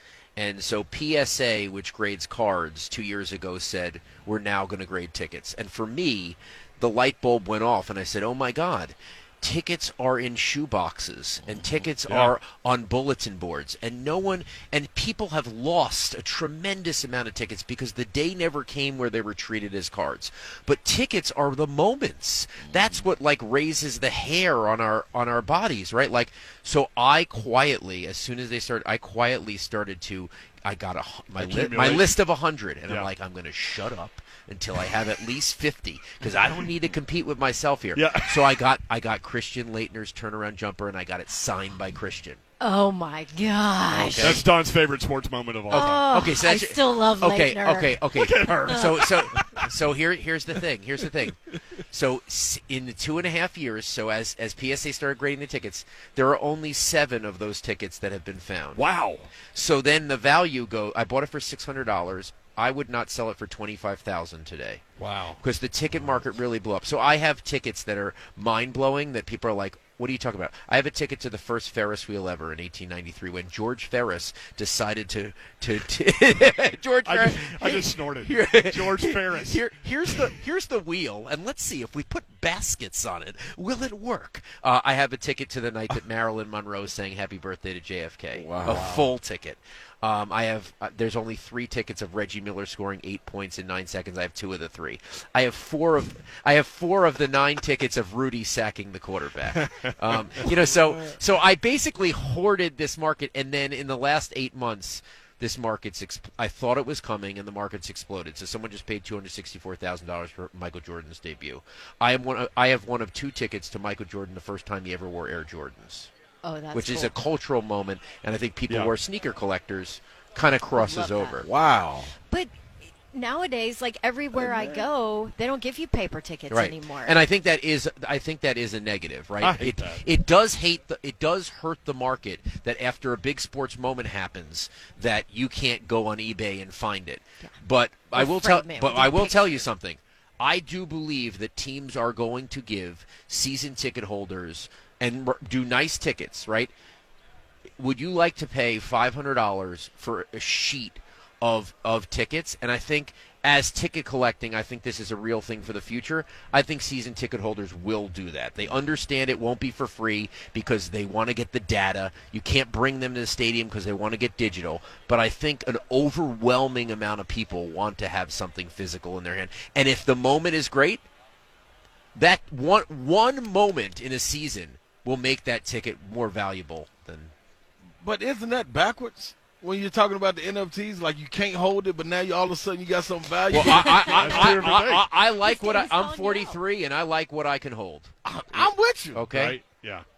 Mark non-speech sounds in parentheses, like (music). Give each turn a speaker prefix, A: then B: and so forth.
A: and so PSA, which grades cards, two years ago said we're now going to grade tickets, and for me, the light bulb went off, and I said, oh my god. Tickets are in shoeboxes and mm-hmm. tickets
B: Yeah.
A: are on bulletin boards, and no one and people have lost a tremendous amount of tickets because the day never came where they were treated as cards. But tickets are the moments. That's mm-hmm. what like raises the hair on our on our bodies, right? Like so I quietly as soon as they started I quietly started to I got a my li- my list of 100 and
B: Yeah.
A: I'm like I'm going to shut up until I have at least 50 because I don't need to compete with myself here.
B: Yeah.
A: So I got I got Christian Laettner's turnaround jumper and I got it signed by Christian.
C: Oh my gosh!
A: Okay.
B: That's Don's favorite sports moment of all time.
C: Oh,
A: Okay, so oh,
C: I
A: that's-
C: still love
A: Okay,
C: Laettner.
A: okay, okay. So, so, so here, here's the thing. Here's the thing. So, in the two and a half years, so as as PSA started grading the tickets, there are only seven of those tickets that have been found.
B: Wow.
A: So then the value go. I bought it for six hundred dollars. I would not sell it for twenty five thousand today
B: Wow.
A: because the ticket market really blew up. So I have tickets that are mind blowing that people are like, What are you talking about? I have a ticket to the first Ferris wheel ever in 1893 when George Ferris decided to to, to (laughs) George
B: I
A: Ferris.
B: just, I just snorted.
A: Here-
B: George Ferris.
A: Here, here's the here's the wheel, and let's see if we put baskets on it, will it work? Uh, I have a ticket to the night that Marilyn Monroe sang "Happy Birthday" to JFK.
D: Wow.
A: A full ticket. Um, I have. Uh, there's only three tickets of Reggie Miller scoring eight points in nine seconds. I have two of the three. I have four of. I have four of the nine tickets of Rudy sacking the quarterback. (laughs) Um, you know, so so I basically hoarded this market, and then in the last eight months this market's exp- I thought it was coming and the market's exploded. So someone just paid two hundred sixty-four thousand dollars for Michael Jordan's debut. I am one. Of, I have one of two tickets to Michael Jordan the first time he ever wore Air Jordans,
C: Oh, that's
A: which is a cultural moment, and I think people
B: Yeah.
A: who are sneaker collectors kind of crosses over.
D: Wow.
C: But nowadays, like everywhere I go, they don't give you paper tickets
A: Right,
C: anymore.
A: and I think that is I think that is a negative, right?
B: I hate
A: it,
B: that.
A: it does hate the it does hurt the market that after a big sports moment happens that you can't go on eBay and find it. But I will tell but
C: i a
A: I will tell you something. I do believe that teams are going to give season ticket holders and do nice tickets, right? Would you like to pay five hundred dollars for a sheet of of tickets? And I think as ticket collecting, I think this is a real thing for the future. I think season ticket holders will do that. They understand it won't be for free because they want to get the data. You can't bring them to the stadium because they want to get digital. But I think an overwhelming amount of people want to have something physical in their hand. And if the moment is great, that one one moment in a season will make that ticket more valuable than
D: But isn't that backwards? When you're talking about the NFTs, like you can't hold it, but now you all of a sudden you got some value.
A: Well, I, I, I, (laughs) I, I. I, I like what I, I'm 43 and I like what I can hold.
D: I'm with you.
A: Okay,
B: Right? Yeah.